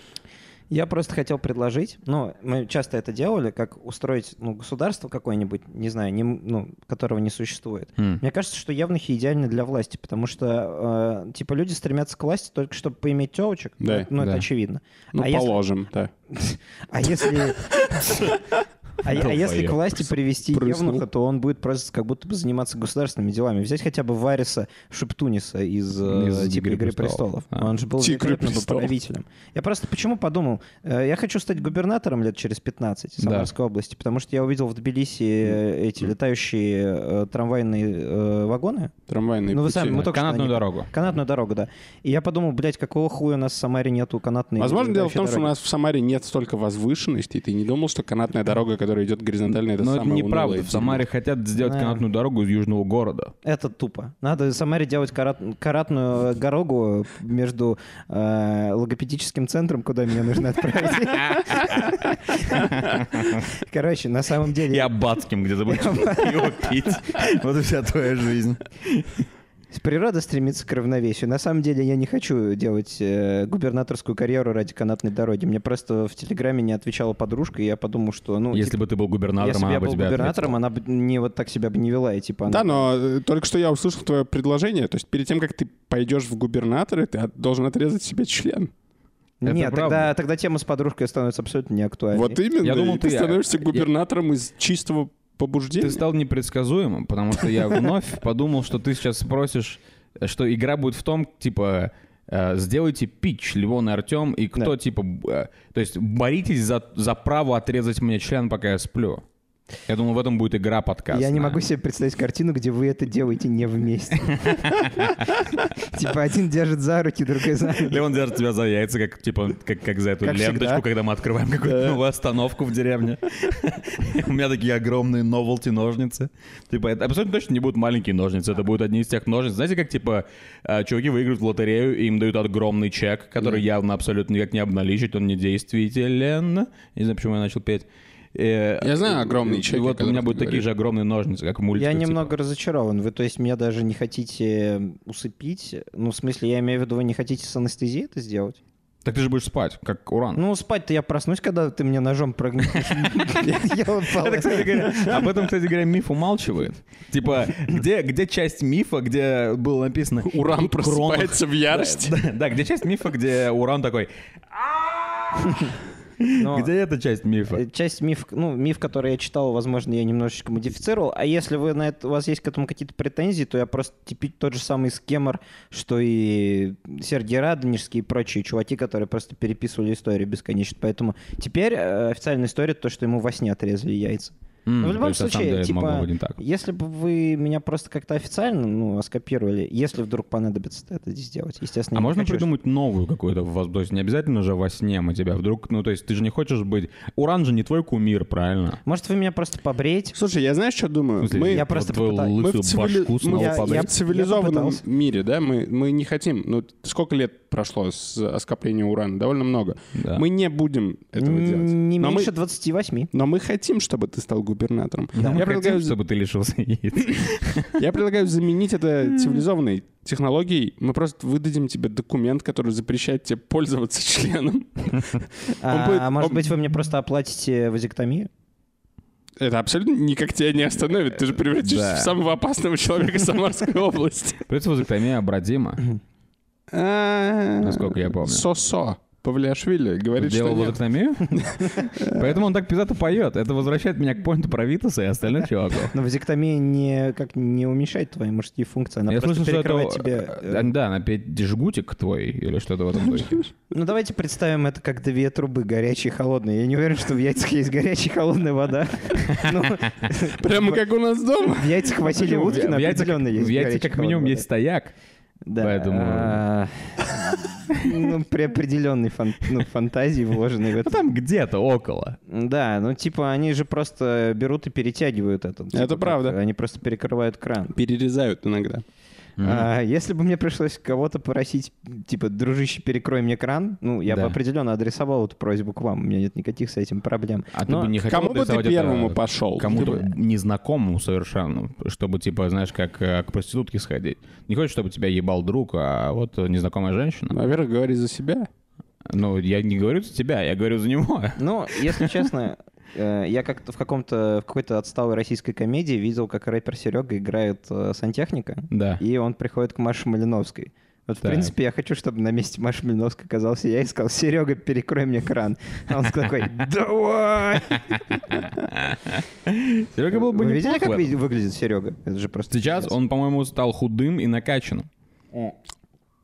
Я просто хотел предложить, ну, мы часто это делали, как устроить ну, государство какое-нибудь, не знаю, не, м- ну, которого не существует. М. Мне кажется, что явнухи идеальны для власти, потому что, э, типа, люди стремятся к власти только чтобы поиметь телочек. Да, ну, это да. очевидно. Ну, а если- положим, да. А если... А, е- а если к Долбоёб. власти привести Прыснул. Евнуха, то он будет просто как будто бы заниматься государственными делами. Взять хотя бы Вариса Шептуниса из, э, Из типа, «Игры «Игры престолов». престолов». А. Он же был «Тигры великолепным бы «Типа престолов». правителем. Я просто почему подумал, э, я хочу стать губернатором лет через 15 Да. Самарской области, потому что я увидел в Тбилиси э, эти летающие э, трамвайные э, вагоны, Трамвайные Ну, вы пути. сами, мы только что Э, Канатную они- дорогу. канатную дорогу, да. И я подумал, блядь, какого хуя у нас в Самаре нету канатной Возможно, дело в вообще том, что у дороги? нас в Самаре нет столько возвышенности, и ты не думал, что канатная дорога, которая идет горизонтально, это Но Ну, это самая унылая неправда. В дерьмо. Самаре хотят сделать Да. канатную дорогу из южного города. Это тупо. Надо Самаре делать карат- каратную э, дорогу между э, логопедическим центром, куда меня нужно отправить. Короче, на самом деле... И Аббатским, где ты будешь пиво пить. Вот и вся твоя жизнь. Природа стремится к равновесию. На самом деле я не хочу делать э, губернаторскую карьеру ради канатной дороги. Мне просто в Телеграме не отвечала подружка, и я подумал, что... ну Если типа, бы ты был губернатором, если бы она я бы был тебя губернатором, она бы не вот так себя бы не вела, и типа... она- Да, но э, только что я услышал твое предложение. То есть перед тем, как ты пойдешь в губернаторы, ты от- должен отрезать себе член. Это Нет, тогда, правда. тогда тема с подружкой становится абсолютно неактуальной. Вот именно. Я думал, и ты, ты- э, становишься я- губернатором из чистого побуждения. Ты стал непредсказуемым, потому что я вновь подумал, что ты сейчас спросишь, что игра будет в том, типа, э, сделайте пич, Львон и Артем, и кто, Да. типа, б- э, то есть боритесь за, за право отрезать мне член, пока я сплю. Я думаю, в этом будет игра подкаст. Я не могу себе представить картину, где вы это делаете не вместе. Типа один держит за руки, другой за ноги. Леон держит тебя за яйца, как, типа, как, как за эту Как ленточку, всегда. когда мы открываем какую-то новую остановку в деревне. У меня такие огромные новелти ножницы. Типа, это абсолютно точно не будут маленькие ножницы, это будут одни из тех ножниц. Знаете, как, типа, э, чуваки выигрывают в лотерею, и им дают огромный чек, который явно абсолютно никак не обналичить, он не действителен. Не знаю, почему я начал петь. Я Я знаю огромные чеки, Вот у о меня которых будут ты такие же огромные ножницы, как в мультиках. Я типа. немного разочарован. Вы, то есть, меня даже не хотите э, усыпить. Ну, в смысле, я имею в виду, вы не хотите с анестезией это сделать? Так ты же будешь спать, как уран. Ну, спать-то я проснусь, когда ты мне ножом прогнешь. Я упал. Это, кстати говоря, об этом, кстати говоря, миф умалчивает. Типа, где, где часть мифа, где было написано... Уран «Тут Кронах». просыпается в ярости. Да, да, где часть мифа, где Уран такой... Но, Где эта часть мифа? э, Типа, Часть миф, ну, миф, который я читал, возможно, я немножечко модифицировал. А если вы на это, у вас есть к этому какие-то претензии, то я просто типить тот же самый скемер, что и Сергей Радонежский и прочие чуваки, которые просто переписывали историю бесконечно. Поэтому теперь э, официальная история то, что ему во сне отрезали яйца. Ну, М, в то любом есть, на самом случае, деле, это типа, могло быть не так. А Если бы вы меня просто как-то официально, ну, скопировали, если вдруг понадобится это сделать, ну, естественно. А я не можно хочу, придумать новую какую-то воз- То есть не обязательно же во сне мы тебя вдруг... Ну, то есть ты же не хочешь быть... Уран же не твой кумир, правильно? что- Может, вы меня просто побреете? Слушай, я знаешь, что В думаю? смысле, Мы я просто твою пытаюсь. Мы лысую в, цивили- башку мы снова в- побрить. я в цивилизованном попытался. мире, да, мы, мы не хотим. Ну, сколько лет прошло с оскопления урана? Довольно много. Да. Мы не будем этого делать. Не но, меньше мы, 28. но мы хотим, чтобы ты стал губернатором. Да, мы я, хотим, предлагаю, чтобы ты лишился яиц. я предлагаю заменить это цивилизованной технологией. Мы просто выдадим тебе документ, который запрещает тебе пользоваться членом. А, будет- может он- быть, вы мне просто оплатите вазектомию? Это абсолютно никак тебя не остановит. Ты же превратишься Да. в самого опасного человека Самарской области. Придется вазоктомия обратима. Насколько я помню. Сосо. Павлиашвили говорит, Делал что нет. лоботомию? Поэтому он так пиздато поет. Это возвращает меня к поинту про Витаса и остальных чуваков. Но вазектомия не, как, не уменьшает твои мужские функции, она Я просто слышал, что это... перекрывает тебе... э, э, а, Да, напеть жгутик твой или что-то в этом духе. Ну, давайте представим это как две трубы, горячие и холодные. Я не уверен, что в яйцах есть горячая и холодная вода. Ну, Типа Прямо как у нас дома. В яйцах Василия Почему? В- Уткина в яйцах- определенно есть В яйце горячая и как минимум холодная есть стояк. Да. Поэтому- а, Ну, при определенной фан- ну, фантазии, вложенной в Ну это. там где-то около. Да, ну типа они же просто берут и перетягивают это. Типа, Это как правда. Они просто перекрывают кран. Перерезают иногда. А, если бы мне пришлось кого-то попросить, типа, дружище, перекрой мне кран, ну, я Да. бы определенно адресовал эту просьбу к вам. У меня нет никаких с этим проблем. А ты Но бы не хотел Кому бы ты нарисовать первому это пошел? Кому-то Ты бы- незнакомому совершенно, чтобы, типа, знаешь, как э, к проститутке сходить. Не хочешь, чтобы тебя ебал друг, а вот э, незнакомая женщина? Во-первых, говори за себя. Ну, я не говорю за тебя, я говорю за него. Ну, если честно, э, я как-то в каком-то в какой-то отсталой российской комедии видел, как рэпер Серега играет э, сантехника, Да. и он приходит к Маше Малиновской. Вот, в Так. принципе, я хочу, чтобы на месте Маши Малиновской оказался я и сказал, Серега, перекрой мне кран. А он такой, давай! Серега был Вы бы неплох видели, в как этом. ви- выглядит Серега? Это же просто... Сейчас пиздец. он, по-моему, стал худым и накачанным.